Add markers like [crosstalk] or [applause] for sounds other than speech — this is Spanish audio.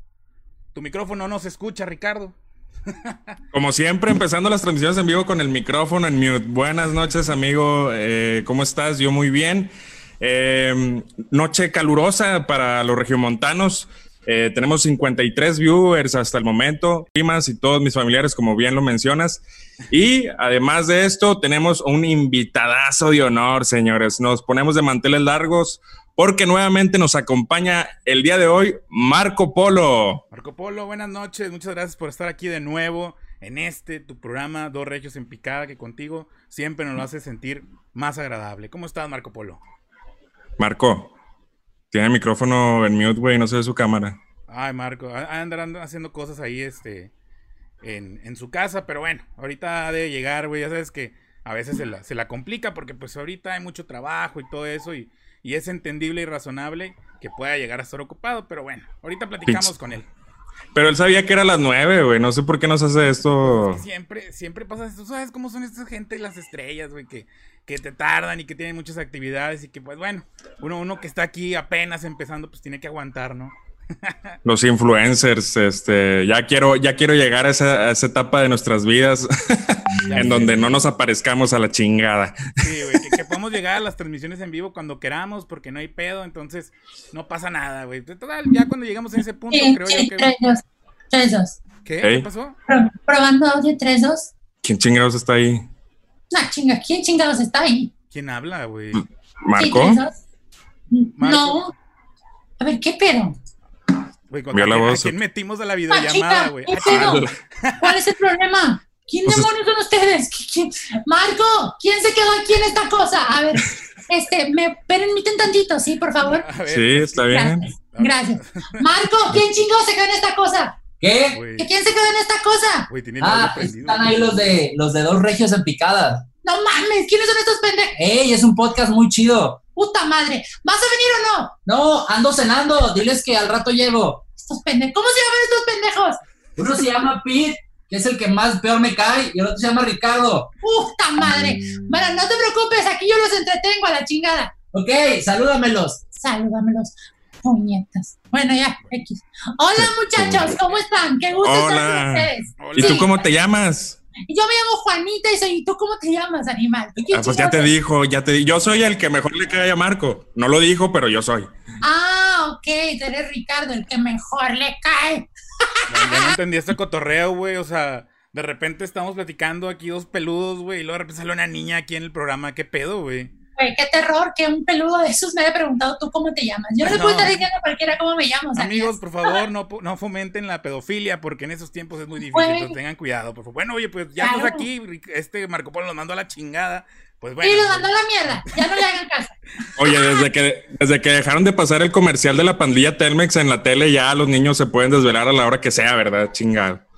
Tu micrófono no se escucha, Ricardo. Como siempre, empezando las transmisiones en vivo con el micrófono en mute. Buenas noches, amigo. Eh, ¿Cómo estás? Yo muy bien. Eh, noche calurosa para los regiomontanos. Eh, tenemos 53 viewers hasta el momento, primas y todos mis familiares, como bien lo mencionas. Y además de esto, tenemos un invitadazo de honor, señores. Nos ponemos de manteles largos porque nuevamente nos acompaña el día de hoy Marco Polo. Marco Polo, buenas noches, muchas gracias por estar aquí de nuevo en este tu programa Dos Regios en Picada, que contigo siempre nos lo hace sentir más agradable. ¿Cómo estás, Marco Polo? Marco, tiene el micrófono en mute, güey, no se ve su cámara. Ay, Marco, a- andar andar haciendo cosas ahí, este, en, en su casa, pero bueno, ahorita ha de llegar, güey, ya sabes que a veces se la, se la complica porque pues ahorita hay mucho trabajo y todo eso y, y es entendible y razonable que pueda llegar a estar ocupado, pero bueno, ahorita platicamos con él. Pero él sabía que era las nueve, güey, no sé por qué nos hace esto. Y Siempre, siempre pasa esto. ¿Sabes cómo son estas gente, las estrellas, güey? Que, que te tardan y que tienen muchas actividades y que, pues, bueno, uno, uno que está aquí apenas empezando, pues tiene que aguantar, ¿no? Los influencers, este, ya quiero, ya quiero llegar a esa, a esa etapa de nuestras vidas Ya en sé. donde no nos aparezcamos a la chingada. Sí, güey, que, que podemos llegar a las transmisiones en vivo cuando queramos porque no hay pedo, entonces no pasa nada, güey. Total, ya cuando llegamos a ese punto, Sí, creo sí, yo que... 3-2. 3-2. ¿Qué? Ey. ¿Qué pasó? Pro- Probando audio 3-2. ¿Quién chingados está ahí? No, chinga, ¿quién chingados está ahí? ¿Quién habla, güey? Mm, ¿Marco? Sí, 3-2. Mm, Marco. No. A ver, ¿qué pedo? Güey, ¿con- Vio la ¿a quién- a voz. quién metimos a la chica, videollamada, güey? ¿qué Ah, pedo? chingada. ¿Cuál es el problema? ¿Quién [laughs] Pues es- demonios son ustedes? ¿Qui- quién- Marco, ¿quién se quedó aquí en esta cosa? A ver, este, me permiten tantito, sí, por favor. Ah, A ver, Sí, está bien. Gracias. Gracias. Marco, ¿quién chingados se quedó en esta cosa? ¿Qué? güey. ¿Quién se quedó en esta cosa? Güey, tiene el audio Ah, prendido. están ahí los de los de dos regios en picada. No mames, ¿quiénes son estos pendejos? ¡Ey! Es un podcast muy chido. Puta madre, ¿vas a venir o no? No, ando cenando. Diles que al rato llego. Estos pendejos, ¿cómo se llaman estos pendejos? Uno se llama Pete, que es el que más peor me cae, y el otro se llama Ricardo. ¡Puta madre! Bueno, no te preocupes, aquí yo los entretengo a la chingada. Ok, salúdamelos. Salúdamelos, puñetas. Bueno, ya, X. Hola, muchachos, ¿cómo están? Qué gusto estar Hola. con ustedes. Hola. ¿Y tú Sí. cómo te llamas? Yo me llamo Juanita y soy, ¿y tú cómo te llamas, animal? ¿Tú quién Ah, pues ya chingados te eres? dijo, ya te di- Yo soy el que mejor le cae a Marco. No lo dijo, pero yo soy. Ah, ok, tú eres Ricardo, el que mejor le cae. Ya, ya no entendí este cotorreo, güey. O sea, de repente estamos platicando aquí dos peludos, güey. Y luego de repente sale una niña aquí en el programa. ¿Qué pedo, güey? Güey, qué terror que un peludo de esos me haya preguntado tú cómo te llamas. Yo no le puedo No. estar diciendo a cualquiera cómo me llamo. ¿sabías? Amigos, por favor, no, pu- no fomenten la pedofilia porque en esos tiempos es muy difícil. Güey. entonces tengan cuidado, por favor. Bueno, oye, pues ya Claro. estás aquí. Ric- Este Marco Polo nos mandó a la chingada. Pues bueno. Sí, los güey. mandó a la mierda. Ya no le hagan caso. Oye, desde que, desde que dejaron de pasar el comercial de la pandilla Telmex en la tele, ya los niños se pueden desvelar a la hora que sea, ¿verdad? Chingado.